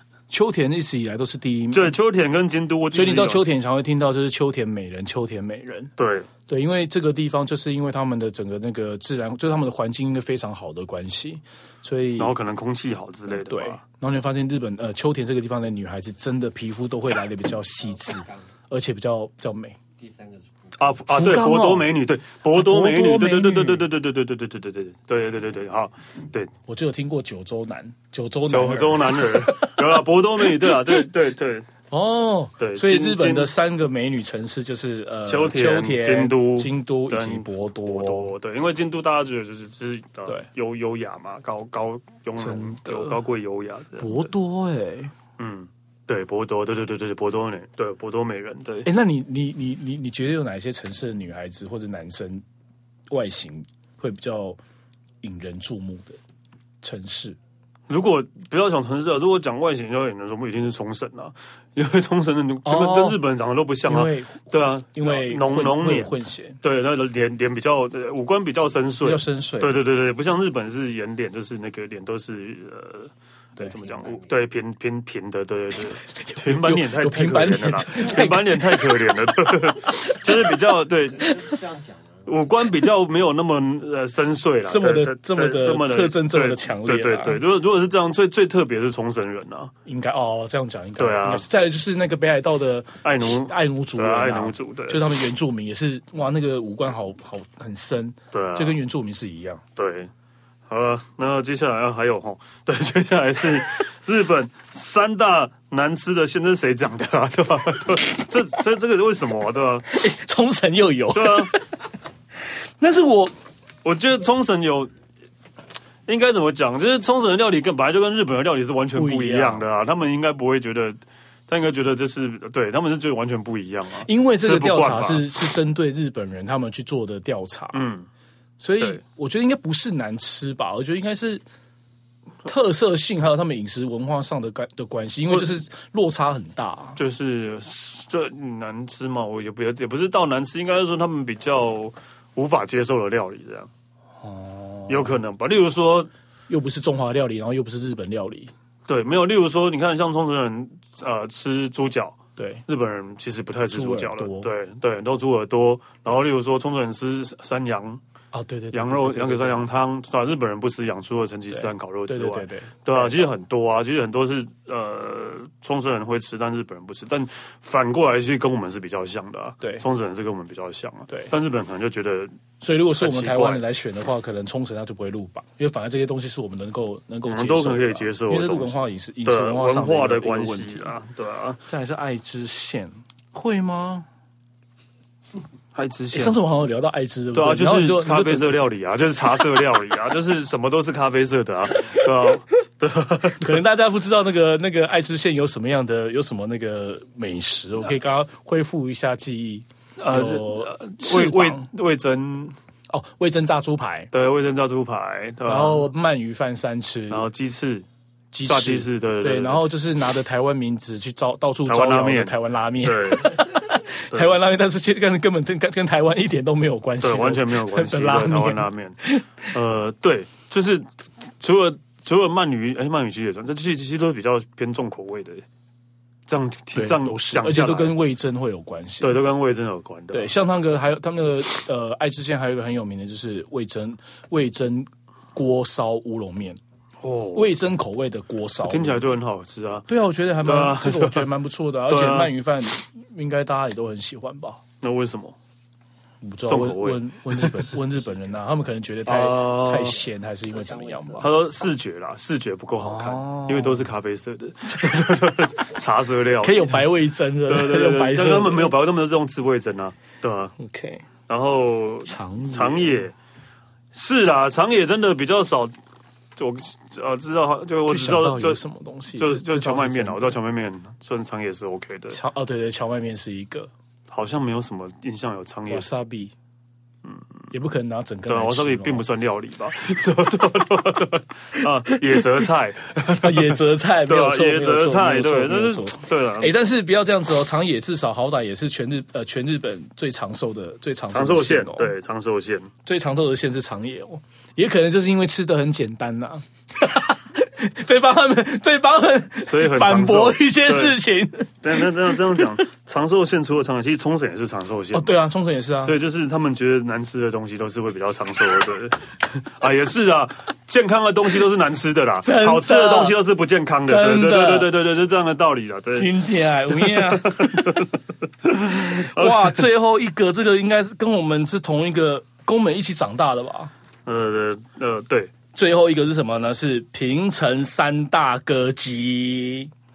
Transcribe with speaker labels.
Speaker 1: 秋田一直以来都是第一名。
Speaker 2: 对，秋田跟京都，我
Speaker 1: 所以你到秋
Speaker 2: 田，
Speaker 1: 田常会听到就是秋田美人，秋田美人，
Speaker 2: 对，
Speaker 1: 对，因为这个地方就是因为他们的整个那个自然，就是他们的环境应该非常好的关系，所以
Speaker 2: 然后可能空气好之类的吧，
Speaker 1: 对，然后你会发现日本呃秋田这个地方的女孩子真的皮肤都会来的比较细致，而且比较比较美。
Speaker 3: 第三个是福冈
Speaker 2: 啊啊，对，
Speaker 1: 福冈哦
Speaker 2: 博多美女，对，博多美女，
Speaker 1: 啊博
Speaker 2: 对对
Speaker 1: 多美女
Speaker 2: 对对对对对对对对对对对对对对对对对，好，对，
Speaker 1: 我只有听过九州男，九州男儿，
Speaker 2: 九州男 儿，有了博多美女，对啊，对对对，
Speaker 1: 哦，
Speaker 2: 对
Speaker 1: 所以
Speaker 2: 京
Speaker 1: 日本
Speaker 2: 京
Speaker 1: 的三个美女城市就是呃
Speaker 2: 秋田京
Speaker 1: 京
Speaker 2: 都
Speaker 1: 京都以及
Speaker 2: 跟
Speaker 1: 博
Speaker 2: 博
Speaker 1: 多，
Speaker 2: 多，对，因为京都大家觉得就是就是呃
Speaker 1: 对
Speaker 2: 优优雅嘛，高高雍容
Speaker 1: 真，的
Speaker 2: 有高贵优雅的，
Speaker 1: 博多哎、
Speaker 2: 嗯，对，博多，对对对对对，博多美，对，博多美人，对
Speaker 1: 哎、，那你你你你你觉得有哪些城市的女孩子或者男生外形会比较引人注目的城市？
Speaker 2: 如果不要讲城市啊，如果讲外形，就有人说一定是冲绳啊， 因为冲绳的女这个
Speaker 1: 哦
Speaker 2: 跟日本人长得都不像
Speaker 1: 因
Speaker 2: 啊，
Speaker 1: 为
Speaker 2: 对啊，
Speaker 1: 因为
Speaker 2: 浓
Speaker 1: 混
Speaker 2: 浓
Speaker 1: 会有
Speaker 2: 脸。
Speaker 1: 混血
Speaker 2: 对，那个脸脸比较呃五官比较深邃，
Speaker 1: 比较深邃，
Speaker 2: 对对对对，不像日本是圆脸，就是那个脸都是呃，
Speaker 1: 对
Speaker 2: 怎么
Speaker 1: 对
Speaker 2: 讲
Speaker 3: 平板？脸
Speaker 2: 对，平平平的，对对对，平板脸太
Speaker 1: 有
Speaker 2: 太
Speaker 1: 平
Speaker 2: 可
Speaker 1: 板
Speaker 2: 怜了啦，平板脸太可怜了，对， 就是比较对
Speaker 3: 就是这样讲啊，
Speaker 2: 五官比较没有那么呃深邃了，
Speaker 1: 这么的
Speaker 2: 对对
Speaker 1: 这么的
Speaker 2: 对
Speaker 1: 特征这么的
Speaker 2: 对
Speaker 1: 强烈
Speaker 2: 对
Speaker 1: 啊
Speaker 2: 对对。如果如果是这样，最最特别是冲绳人啊，
Speaker 1: 应该哦这样讲应该
Speaker 2: 对啊
Speaker 1: 应该是再来就是那个北海道的
Speaker 2: 爱奴
Speaker 1: 爱奴族
Speaker 2: 对
Speaker 1: 人、
Speaker 2: 啊
Speaker 1: 啊，
Speaker 2: 爱奴族，对
Speaker 1: 就是他们原住民也是哇，那个五官好好很深，
Speaker 2: 对啊，
Speaker 1: 就跟原住民是一样。
Speaker 2: 对，好了，那接下来啊还有哈， 对，接下来是日本三大难吃的，先生谁讲的啊？对 吧？对，这所以这个是为什么、啊？对吧？
Speaker 1: 诶冲绳又有，
Speaker 2: 对 啊，
Speaker 1: 但是我
Speaker 2: 我觉得冲绳有。应该怎么讲？就是冲绳的料理跟本来就跟日本的料理是完全不一样的啊，他们应该不会觉得，他应该觉得这是对，他们是觉得完全不一样啊。
Speaker 1: 因为这
Speaker 2: 吃
Speaker 1: 个
Speaker 2: 不
Speaker 1: 调
Speaker 2: 惯
Speaker 1: 查
Speaker 2: 吧
Speaker 1: 是是针对日本人他们去做的调查，
Speaker 2: 嗯，
Speaker 1: 所以
Speaker 2: 对
Speaker 1: 我觉得应该不是难吃吧，我觉得应该是。特色性还有他们饮食文化上的关的关系，因为就是落差很大、啊
Speaker 2: 就是这难吃嘛，我也不也不是到难吃，应该是说他们比较无法接受的料理这样。哦，有可能吧。例如说，
Speaker 1: 又不是中华料理，然后又不是日本料理，
Speaker 2: 对，没有。例如说，你看像冲绳人呃吃猪脚，
Speaker 1: 对，
Speaker 2: 日本人其实不太吃猪脚
Speaker 1: 猪
Speaker 2: 了，
Speaker 1: 耳朵
Speaker 2: 对对，都猪耳朵。然后例如说，冲绳人吃山羊
Speaker 1: 啊，对对对，
Speaker 2: 羊肉
Speaker 1: 对
Speaker 2: 羊给山，羊汤，对吧？日本人不吃羊，除了成吉思汗烤肉
Speaker 1: 对
Speaker 2: 之
Speaker 1: 对
Speaker 2: 外
Speaker 1: 对，对对，
Speaker 2: 对啊，其实很多啊，其实很多是呃，冲绳人会吃，但日本人不吃。但反过来，其实跟我们是比较像的、啊。
Speaker 1: 对
Speaker 2: 冲绳人是跟我们比较像啊。
Speaker 1: 对
Speaker 2: 但日本可能就觉得
Speaker 1: 所以如果是我
Speaker 2: 很
Speaker 1: 们
Speaker 2: 奇
Speaker 1: 台湾人
Speaker 2: 怪
Speaker 1: 来选的话，可能冲绳它就不会入榜，因为反而这些东西是我们能够能够
Speaker 2: 我
Speaker 1: 接
Speaker 2: 们
Speaker 1: 受
Speaker 2: 都
Speaker 1: 的啊
Speaker 2: 可以接受的
Speaker 1: 因为这是
Speaker 2: 东
Speaker 1: 文
Speaker 2: 西
Speaker 1: 化饮食饮
Speaker 2: 对啊
Speaker 1: 食文化
Speaker 2: 文
Speaker 1: 上的一
Speaker 2: 化
Speaker 1: 个
Speaker 2: 的关
Speaker 1: 一个问
Speaker 2: 系
Speaker 1: 题。
Speaker 2: 啊，对啊，
Speaker 1: 再来是爱知县，会吗？
Speaker 2: 还之
Speaker 1: 诶
Speaker 2: 前
Speaker 1: 欸上次我们好像有聊到爱知，对不
Speaker 2: 对啊，
Speaker 1: 对？
Speaker 2: 就
Speaker 1: 然后你
Speaker 2: 是咖啡
Speaker 1: 你就
Speaker 2: 色料理啊，就是茶色料理啊，就是什么都是咖啡色的啊，对啊，
Speaker 1: 可能大家不知道那个那个爱知县有什么样的有什么那个美 食，我可以刚刚恢复一下记忆。
Speaker 2: 呃
Speaker 1: 有
Speaker 2: 味
Speaker 1: 翅
Speaker 2: 味
Speaker 1: 膀
Speaker 2: 味增
Speaker 1: 哦，味噌炸猪排，
Speaker 2: 对味增炸猪排，对吧？啊
Speaker 1: 然后鳗鱼饭三吃，
Speaker 2: 然后鸡翅
Speaker 1: 鸡
Speaker 2: 炸鸡翅，对
Speaker 1: 对，然后就是拿着台湾名字去招到处
Speaker 2: 台湾
Speaker 1: 招
Speaker 2: 拉
Speaker 1: 摇的
Speaker 2: 面
Speaker 1: 台湾拉面，
Speaker 2: 对
Speaker 1: 台湾拉面，但是其实跟根本跟跟台湾一点都没有关系
Speaker 2: 对
Speaker 1: 的，
Speaker 2: 完全没有关系，
Speaker 1: 的
Speaker 2: 对
Speaker 1: 拉
Speaker 2: 台湾
Speaker 1: 面。
Speaker 2: 拉面， 呃，对，就是除了除了鳗鱼，哎，鳗鱼其实也算，这其实其实都是比较偏重口味的。这样提
Speaker 1: 对
Speaker 2: 这样
Speaker 1: 都是，
Speaker 2: 讲
Speaker 1: 而且
Speaker 2: 下
Speaker 1: 都
Speaker 2: 来，
Speaker 1: 跟味噌会有关系。
Speaker 2: 对都跟味增有关的。
Speaker 1: 对，像那个还有他们的呃爱知县还有一个很有名的就是味噌味噌锅烧乌龙面，
Speaker 2: 哦，
Speaker 1: 味噌口味的锅烧，
Speaker 2: 听起来就很好吃啊。
Speaker 1: 对啊，我觉得还蛮、
Speaker 2: 对啊
Speaker 1: 这个我觉得蛮不错的啊、而
Speaker 2: 对
Speaker 1: 且
Speaker 2: 啊
Speaker 1: 鳗鱼饭应该大家也都很喜欢吧。
Speaker 2: 那为什么？
Speaker 1: 我不知道
Speaker 2: 重口
Speaker 1: 问
Speaker 2: 味
Speaker 1: 问问日 本问日本人呐、啊他们可能觉得太、
Speaker 2: 哦
Speaker 1: 太咸，还是因为怎么样吧？
Speaker 2: 他说视觉啦，视觉不够好看，
Speaker 1: 啊哦
Speaker 2: 因为都是咖啡色的 茶色料，
Speaker 1: 可以有白味噌的，
Speaker 2: 对对 对
Speaker 1: 有白
Speaker 2: 对，
Speaker 1: 色
Speaker 2: 但
Speaker 1: 的，
Speaker 2: 他们没有白，他们都是用自味针啊，对啊。
Speaker 1: OK
Speaker 2: 然后
Speaker 1: 长
Speaker 2: 长野是啦，长野真的比较少，我呃知道，就我
Speaker 1: 我
Speaker 2: 只
Speaker 1: 知
Speaker 2: 知道
Speaker 1: 道
Speaker 2: 就
Speaker 1: 有什么东西，
Speaker 2: 就
Speaker 1: 这
Speaker 2: 就荞麦面啊啦，我知。
Speaker 1: 这倒
Speaker 2: 道
Speaker 1: 是真的
Speaker 2: 荞麦面算长野是 OK 的，
Speaker 1: 荞哦对对，荞麦面是一个
Speaker 2: 好像没有什么印象有长野
Speaker 1: wasabi，也不可能拿整
Speaker 2: 嗯
Speaker 1: 个
Speaker 2: 对啊，
Speaker 1: 来
Speaker 2: 我
Speaker 1: 吃
Speaker 2: 这
Speaker 1: 嘛。
Speaker 2: 里并不算料理吧，对啊对啊对啊对啊，啊野泽 菜，
Speaker 1: 啊野泽菜，没
Speaker 2: 对
Speaker 1: 有
Speaker 2: 啊，
Speaker 1: 错，
Speaker 2: 野泽菜，对，
Speaker 1: 但
Speaker 2: 但
Speaker 1: 是
Speaker 2: 是对啊了
Speaker 1: 哎，，但是不要这样子哦，长野至少好歹也是全日呃全日本最长寿的最长
Speaker 2: 长
Speaker 1: 寿
Speaker 2: 寿
Speaker 1: 的
Speaker 2: 县
Speaker 1: 哦，，
Speaker 2: 对，长寿县，
Speaker 1: 最长寿的县是长野哦，也可能就是因为吃的很简单呐、 对方他们，对方们
Speaker 2: 所以很
Speaker 1: 反
Speaker 2: 长寿
Speaker 1: 驳一些事情。
Speaker 2: 但那那这样讲，长寿县除了长野，其实冲绳也是长寿县
Speaker 1: 哦，。对啊，冲绳也是啊
Speaker 2: 所，以就是他们觉得难吃的东西都是会比较长寿的，对啊，也是啊，健康的东西都是难吃的啦，
Speaker 1: 的
Speaker 2: 好吃的东西都是不健康的，对
Speaker 1: 真
Speaker 2: 对对
Speaker 1: 的
Speaker 2: 对对对，就这样的道理啦，对，
Speaker 1: 听起来午夜 啊，哇，最后一个这个应该是跟我们是同一个，跟我们一起长大的吧？
Speaker 2: 呃呃对，
Speaker 1: 最后一个是什么呢？是平成三大歌姬，